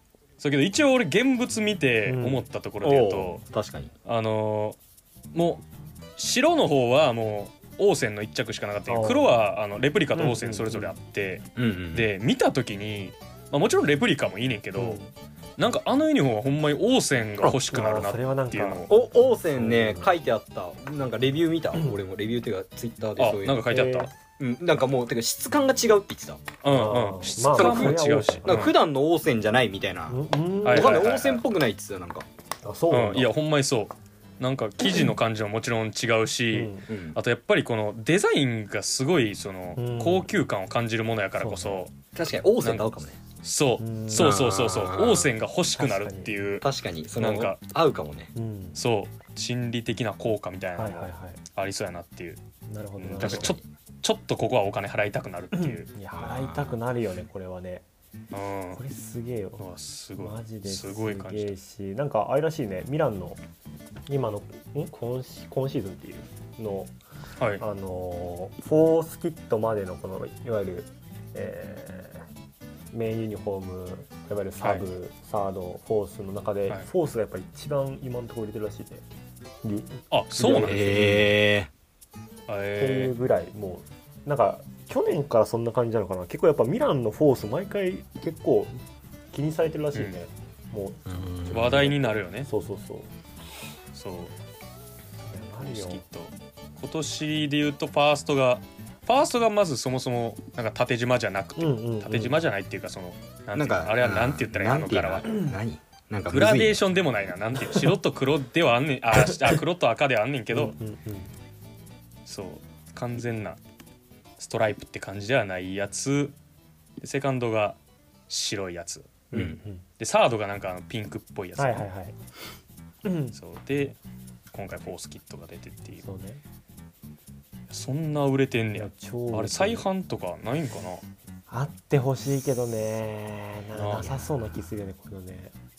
そうけど一応俺現物見て思ったところで言うと、おう確かにあのーもう白の方はもう王戦の一着しかなかったけどあー黒はあのレプリカと王うんうんう戦んそれぞれあって、うんうんで見た時に、まあ、もちろんレプリカもいいねんけど、うんなんかあのユニフォームはほんまに王戦が欲しくなるなあそれはなんっかていうのをお王戦ね書いてあったなんかレビュー見た、俺もレビューっていうかツイッターであそういうなんか書いてあった、うん、なんかもうてか質感が違うって言ってたうんうあんー質感も違うし、まあまあそれはなんか普段の王戦じゃないみたいな、うんうんはいわかんなはいいはい王戦っぽくないって言ってたなんか、あそうなんうだん、いやほんまにそうなんか生地の感じももちろん違うし、うんうん、あとやっぱりこのデザインがすごいそのうん高級感を感じるものやからこそ、確かに王戦と合うかもねそううんそうそうそうそうあー王戦が欲しくなるっていう確かにそのなんか合うかもねうんそう心理的な効果みたいなはいのはいはもありそうやなっていう、いなるほどうんなだかるほらちょどちょっとここはお金払いたくなるっていう、いや払いたくなるよねこれはねうんこれすげえようわすごいマジですすごごいい感げじえしなんかあれらしいねミランの今のん今シ今シーズンっていうのはいあのーフォースキットまでのこのいわゆる、えーメインユニフォームいわゆるサブ、サードフォースの中で、はいフォースがやっぱり一番今のところ入れてるらしいねりあそうなんへですっえていえうぐらいもうなんか去年からそんな感じなのかな結構やっぱミランのフォース毎回結構気にされてるらしいね、もうー話題になるよねそうそうそうそうなるスよキット今年で言うとファーストがファーストがまずそもそもなんか縦縞じゃなくて、うんうんうん縦縞じゃないっていうかそのなんてないんうのかあれはなんて言ったらいいのあの柄は何なんかグラデーシションでもないななんていうの白と黒ではあんねんあしあ黒と赤ではあんねんけど、うんうんうんそう完全なストライプって感じではないやつでセカンドが白いやつョンううんんでサードがなんかあのピンクっぽいやつ、はいはいはいうんそうで今回フォースキットが出てっていうそうねそんな売れてんいねやん超あれ再販とかないんかなあってほしいけどねなああなさそうな気するよねこのね